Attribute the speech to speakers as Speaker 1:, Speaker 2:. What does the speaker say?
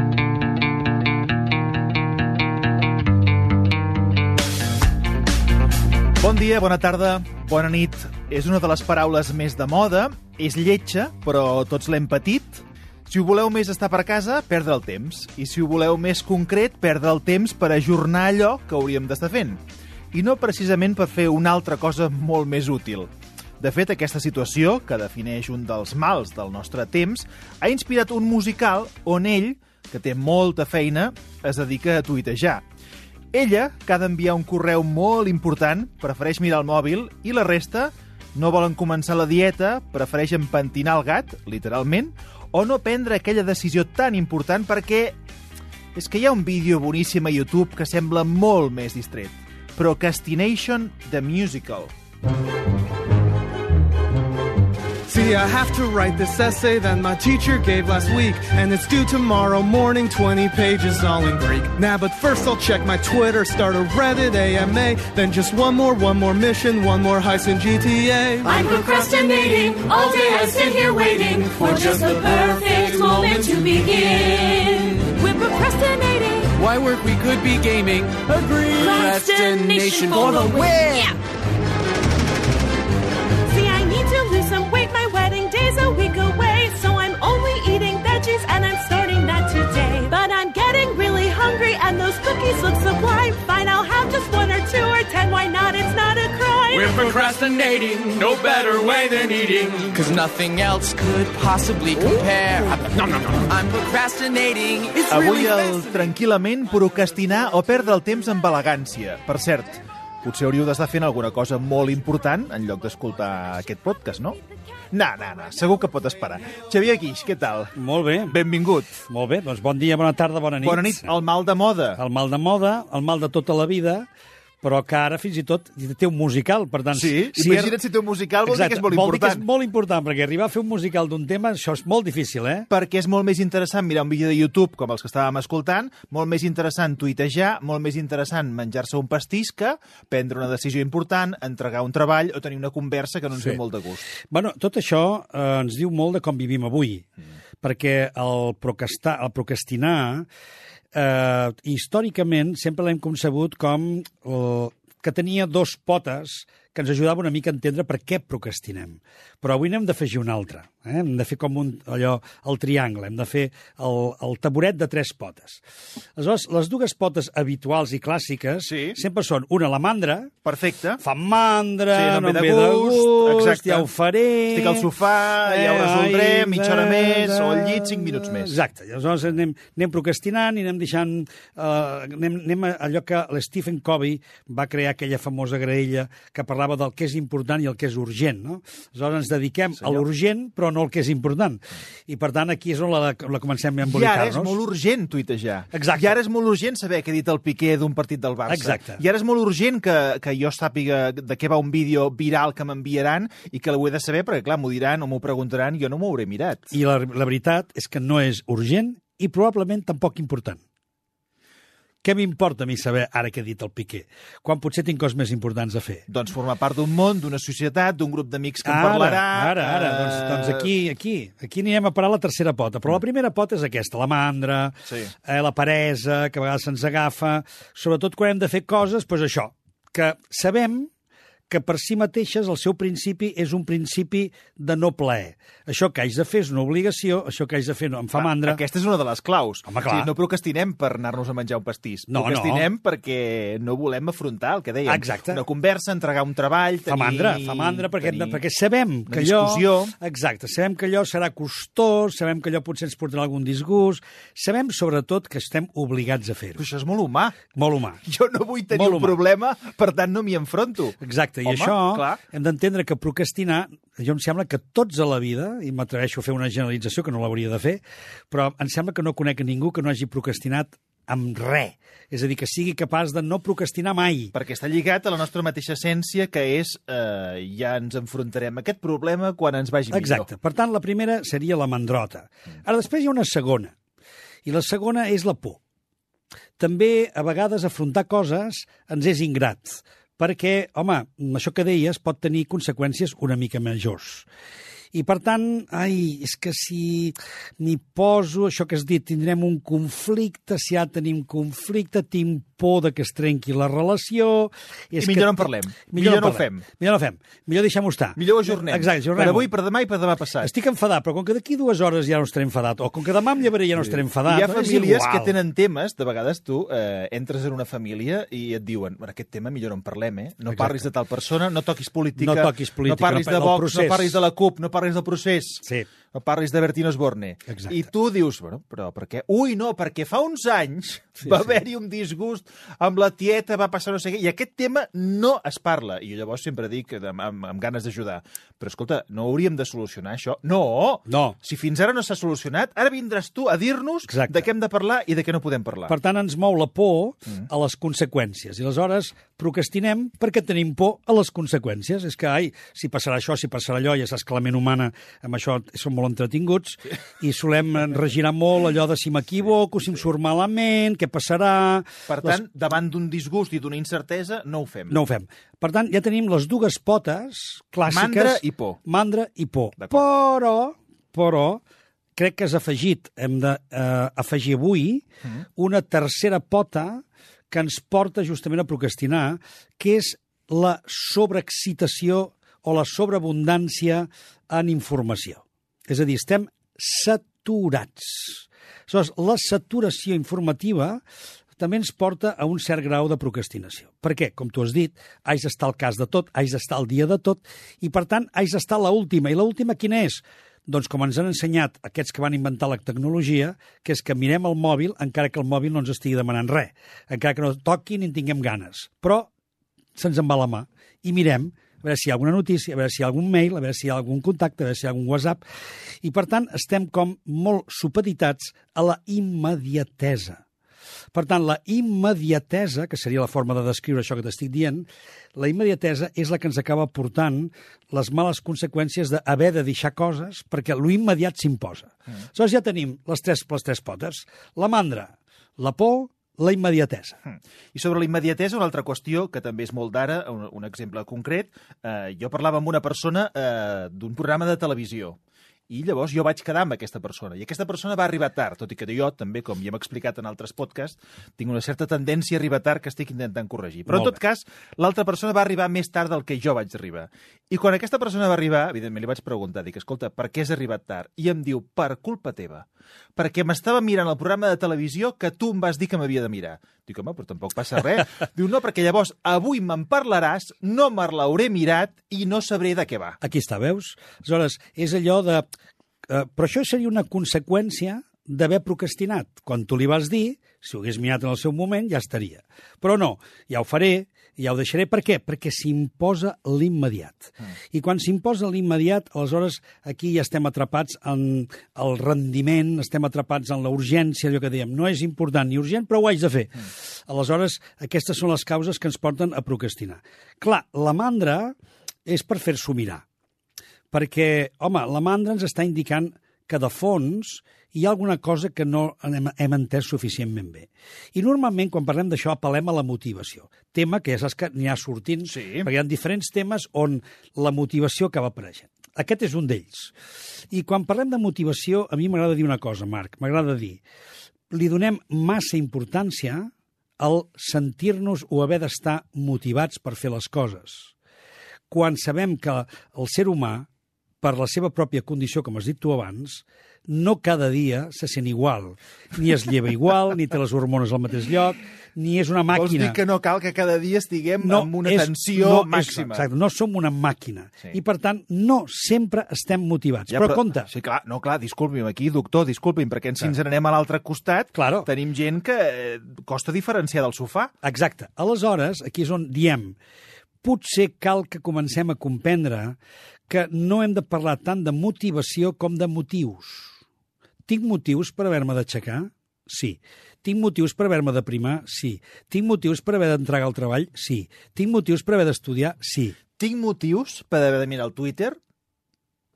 Speaker 1: Bon dia, bona tarda, bona nit. És una de les paraules més de moda, és lletja, però tots l'hem patit. Si ho voleu més estar per casa, perdre el temps. I si ho voleu més concret, perdre el temps per ajornar allò que hauríem d'estar fent. I no precisament per fer una altra cosa molt més útil. De fet, aquesta situació, que defineix un dels mals del nostre temps, ha inspirat un musical on ell, que té molta feina, es dedica a tuitejar. Ella, que ha d'enviar un correu molt important, prefereix mirar el mòbil i la resta no volen començar la dieta, prefereix empentinar el gat, literalment, o no prendre aquella decisió tan important perquè és que hi ha un vídeo boníssim a YouTube que sembla molt més distret. Procrastination the Musical.
Speaker 2: See, I have to write this essay that my teacher gave last week, and it's due tomorrow morning, 20 pages all in Greek. Now, but first I'll check my Twitter, start a Reddit AMA, then just one more, one more mission, one more heist in GTA.
Speaker 3: I'm procrastinating. All day I sit here waiting for just the perfect moment to begin. We're procrastinating.
Speaker 4: Why work? We could be gaming.
Speaker 2: Agree.
Speaker 3: Procrastination for the win. Yeah. See, I need to lose some weight. My wedding day's a week away, so I'm only eating veggies and I'm starting that today. But I'm getting really hungry and those cookies look sublime. Fine, I'll have just one or two or ten. Why not? It's not a crime.
Speaker 4: We're procrastinating. No better way than eating. Cause nothing else could possibly compare. I'm procrastinating. It's
Speaker 1: Avui
Speaker 4: really
Speaker 1: el tranquil·lament procrastinar o perdre el temps amb elegància. Per cert, potser hauríeu d'estar fent alguna cosa molt important en lloc d'escoltar aquest podcast, no? No, no, no, segur que pot esperar. Xavier Guix, què tal?
Speaker 5: Molt bé.
Speaker 1: Benvingut.
Speaker 5: Molt bé, doncs bon dia, bona tarda, bona nit.
Speaker 1: Bona nit. El mal de moda.
Speaker 5: El mal de moda, el mal de tota la vida, però que ara fins i tot té un musical, per tant...
Speaker 1: Sí,
Speaker 5: si
Speaker 1: imagina't si té un musical, vol dir que és molt
Speaker 5: vol dir que és
Speaker 1: important.
Speaker 5: molt important, perquè arribar a fer un musical d'un tema, això és molt difícil, eh?
Speaker 1: perquè és molt més interessant mirar un vídeo de YouTube com els que estàvem escoltant, molt més interessant tuitejar, molt més interessant menjar-se un pastís que prendre una decisió important, entregar un treball o tenir una conversa que no ens
Speaker 5: Sí.
Speaker 1: ve molt de gust.
Speaker 5: Bueno, tot això eh, ens diu molt de com vivim avui, mm. perquè el, procrastar, el procrastinar, eh, històricament, sempre l'hem concebut com eh, que tenia dos potes que ens ajudava una mica a entendre per què procrastinem. Però avui n'hem d'afegir un altre. Eh? Hem de fer com un, allò, el triangle, hem de fer el, el taburet de tres potes. Aleshores, les dues potes habituals i clàssiques
Speaker 1: Sí.
Speaker 5: sempre són una, la mandra,
Speaker 1: Perfecte.
Speaker 5: fa mandra,
Speaker 1: Sí, no em
Speaker 5: no
Speaker 1: ve
Speaker 5: em
Speaker 1: de
Speaker 5: ve de
Speaker 1: gust,
Speaker 5: gust,
Speaker 1: exacte.
Speaker 5: ja ho faré...
Speaker 1: Estic al sofà, ja ho resoldrem, mitja hora més, o al llit, cinc minuts més.
Speaker 5: Exacte, aleshores anem, anem procrastinant i anem deixant... Uh, anem, anem a allò que l'Stephen Covey va crear aquella famosa graella que parlava del que és important i el que és urgent, no? Aleshores ens dediquem a l'urgent, però no al que és important. I, per tant, aquí és on la, la comencem
Speaker 1: I
Speaker 5: a
Speaker 1: ara
Speaker 5: embolicar-nos.
Speaker 1: és molt urgent tuitejar.
Speaker 5: Exacte.
Speaker 1: I ara és molt urgent saber què ha dit el Piqué d'un partit del Barça.
Speaker 5: Exacte.
Speaker 1: I ara és molt urgent que, que jo sàpiga de què va un vídeo viral que m'enviaran i que l'ho he de saber perquè, clar, m'ho diran o m'ho preguntaran i jo no m'ho hauré mirat.
Speaker 5: I la, la veritat és que no és urgent i probablement tampoc important. Què m'importa a mi saber ara què ha dit el Piqué? Quan potser tinc coses més importants a fer.
Speaker 1: Doncs formar part d'un món, d'una societat, d'un grup d'amics que en
Speaker 5: Ara,
Speaker 1: parlarà...
Speaker 5: Ara, ara, doncs,
Speaker 1: eh,
Speaker 5: doncs aquí, aquí, aquí anirem a parar la tercera pota. Però la primera pota és aquesta, la mandra,
Speaker 1: Sí.
Speaker 5: eh, la peresa, que a vegades se'ns agafa, sobretot quan hem de fer coses, doncs això, que sabem que per si mateixes el seu principi és un principi de no plaer. Això que haig de fer és una obligació, això que haig de fer no, em fa mandra.
Speaker 1: Aquesta és una de les claus.
Speaker 5: Home, clar.
Speaker 1: O sigui, no procrastinem per anar-nos a menjar un pastís.
Speaker 5: No,
Speaker 1: procrastinem perquè no volem afrontar el que dèiem.
Speaker 5: Exacte.
Speaker 1: Una conversa, entregar un treball, tenir...
Speaker 5: Fa mandra, fa mandra, perquè,
Speaker 1: tenir...
Speaker 5: perquè sabem que allò... Exacte, sabem que allò serà costós, sabem que allò potser ens portarà algun disgust, sabem sobretot que estem obligats a
Speaker 1: Però
Speaker 5: fer-ho.
Speaker 1: això és molt humà.
Speaker 5: Molt humà.
Speaker 1: Jo no vull tenir
Speaker 5: Molt
Speaker 1: un
Speaker 5: humà.
Speaker 1: problema, per tant no m'hi enfronto.
Speaker 5: Exacte, i
Speaker 1: Home,
Speaker 5: això
Speaker 1: clar.
Speaker 5: hem d'entendre que procrastinar, jo em sembla que tots a la vida, i m'atreveixo a fer una generalització que no l'hauria de fer, però em sembla que no conec ningú que no hagi procrastinat amb res. És a dir, que sigui capaç de no procrastinar mai.
Speaker 1: Perquè està lligat a la nostra mateixa essència, que és eh, ja ens enfrontarem a aquest problema quan ens vagi
Speaker 5: Exacte.
Speaker 1: millor.
Speaker 5: Per tant, la primera seria la mandrota. Ara, després hi ha una segona. I la segona és la por. També, a vegades, afrontar coses ens és ingrat. Perquè, home, això que deies pot tenir conseqüències una mica majors. I, per tant, ai, és que si m'hi poso, això que has dit, tindrem un conflicte, si ja tenim conflicte, tinc por de que es trenqui la relació... És
Speaker 1: I millor
Speaker 5: que...
Speaker 1: no en parlem. Millor no ho
Speaker 5: parlem.
Speaker 1: fem.
Speaker 5: Millor no ho fem. Millor deixem-ho estar.
Speaker 1: Millor ho ajornem.
Speaker 5: Exacte, ajornem
Speaker 1: Per avui, per demà i per demà passat.
Speaker 5: Estic enfadat, però com que d'aquí dues hores ja no estaré enfadat, o com que demà em llevaré ja no estaré enfadat...
Speaker 1: Hi ha famílies que tenen temes, de vegades tu eh, entres en una família i et diuen bueno, aquest tema millor no en parlem, eh? No
Speaker 5: Exacte.
Speaker 1: parlis de tal persona, no toquis política,
Speaker 5: No toquis política,
Speaker 1: no parlis
Speaker 5: no
Speaker 1: de Vox, no parlis de la CUP, no parlis del procés,
Speaker 5: Sí.
Speaker 1: no parlis de Bertino Osborne.
Speaker 5: Exacte.
Speaker 1: I tu dius, bueno, però per què? Ui, no, perquè fa uns anys
Speaker 5: Sí,
Speaker 1: va
Speaker 5: sí.
Speaker 1: haver-hi un disgust amb la tieta, va passar no sé què, i aquest tema no es parla. I jo llavors sempre dic, amb, amb, amb ganes d'ajudar, però escolta, no hauríem de solucionar això? No!
Speaker 5: No.
Speaker 1: Si fins ara no s'ha solucionat, ara vindràs tu a dir-nos de què hem de parlar i de què no podem parlar.
Speaker 5: Per tant, ens mou la por a les conseqüències. I aleshores procrastinem perquè tenim por a les conseqüències. És que, ai, si passarà això, si passarà allò, ja saps que la ment humana amb això som molt entretinguts i solem regirar molt allò de si m'equivoco, si em surt malament, què passarà...
Speaker 1: Per tant, davant d'un disgust i d'una incertesa, no ho fem.
Speaker 5: No ho fem. Per tant, ja tenim les dues potes clàssiques...
Speaker 1: Mandra i por.
Speaker 5: Mandra i por. Però, però, crec que has afegit, hem d'afegir avui,
Speaker 1: Mm.
Speaker 5: una tercera pota que ens porta justament a procrastinar, que és la sobreexcitació o la sobreabundància en informació. És a dir, estem saturats. Aleshores, la saturació informativa també ens porta a un cert grau de procrastinació. Per què? Com tu has dit, haig d'estar al cas de tot, haig d'estar al dia de tot, i per tant haig d'estar l'última. I l'última quina és? Doncs com ens han ensenyat aquests que van inventar la tecnologia, que és que mirem el mòbil encara que el mòbil no ens estigui demanant res, encara que no toqui ni en tinguem ganes. Però se'ns en va la mà i mirem a veure si hi ha alguna notícia, a veure si hi ha algun mail, a veure si hi ha algun contacte, a veure si hi ha algun WhatsApp. I, per tant, estem com molt supeditats a la immediatesa. Per tant, la immediatesa, que seria la forma de descriure això que t'estic dient, la immediatesa és la que ens acaba portant les males conseqüències d'haver de deixar coses perquè lo immediat s'imposa. Mm. Aleshores ja tenim les tres, les tres potes. La mandra, la por, la immediatesa.
Speaker 1: I sobre la immediatesa, una altra qüestió que també és molt d'ara, un, un exemple concret. Eh, jo parlava amb una persona eh, d'un programa de televisió i llavors jo vaig quedar amb aquesta persona. I aquesta persona va arribar tard, tot i que jo també, com ja hem explicat en altres podcasts, tinc una certa tendència a arribar tard que estic intentant corregir. Però,
Speaker 5: Molt
Speaker 1: en tot cas, l'altra persona va arribar més tard del que jo vaig arribar. I quan aquesta persona va arribar, evidentment li vaig preguntar, dic, escolta, per què has arribat tard? I em diu, per culpa teva. Perquè m'estava mirant el programa de televisió que tu em vas dir que m'havia de mirar. Dic, home, però tampoc passa res. Diu, no, perquè llavors avui me'n parlaràs, no me l'hauré mirat i no sabré de què va.
Speaker 5: Aquí està, veus? Aleshores, és allò de... Eh, però això seria una conseqüència d'haver procrastinat. Quan tu li vas dir, si ho hagués mirat en el seu moment, ja estaria. Però no, ja ho faré, ja ho deixaré. Per què? Perquè s'imposa l'immediat. Mm. I quan s'imposa l'immediat, aleshores aquí ja estem atrapats en el rendiment, estem atrapats en la urgència, allò que dèiem, no és important ni urgent, però ho haig de fer. Mm. Aleshores, aquestes són les causes que ens porten a procrastinar. Clar, la mandra és per fer-s'ho mirar perquè, home, la mandra ens està indicant que de fons hi ha alguna cosa que no hem, hem entès suficientment bé. I normalment, quan parlem d'això, apel·lem a la motivació. Tema que ja saps que n'hi ha sortint,
Speaker 1: Sí.
Speaker 5: perquè hi ha diferents temes on la motivació acaba apareixent. Aquest és un d'ells. I quan parlem de motivació, a mi m'agrada dir una cosa, Marc, m'agrada dir, li donem massa importància al sentir-nos o haver d'estar motivats per fer les coses. Quan sabem que el ser humà, per la seva pròpia condició, com has dit tu abans, no cada dia se sent igual. Ni es lleva igual, ni té les hormones al mateix lloc, ni és una
Speaker 1: Vols
Speaker 5: màquina.
Speaker 1: dir que no cal que cada dia estiguem amb una
Speaker 5: és-
Speaker 1: tensió
Speaker 5: no,
Speaker 1: màxima?
Speaker 5: És, exacte, no som una màquina.
Speaker 1: Sí.
Speaker 5: I, per tant, no sempre estem motivats. però, compte,
Speaker 1: Sí, clar, no, clar, disculpi'm, aquí, doctor, disculpi'm, perquè si ens n'anem a l'altre costat,
Speaker 5: Claro.
Speaker 1: tenim gent que eh, costa diferenciar del sofà.
Speaker 5: Exacte. Aleshores, aquí és on diem potser cal que comencem a comprendre que no hem de parlar tant de motivació com de motius. Tinc motius per haver-me d'aixecar? Sí. Tinc motius per haver-me de primar? Sí. Tinc motius per haver d'entregar el treball? Sí. Tinc motius per haver d'estudiar? Sí.
Speaker 1: Tinc motius per haver de mirar el Twitter?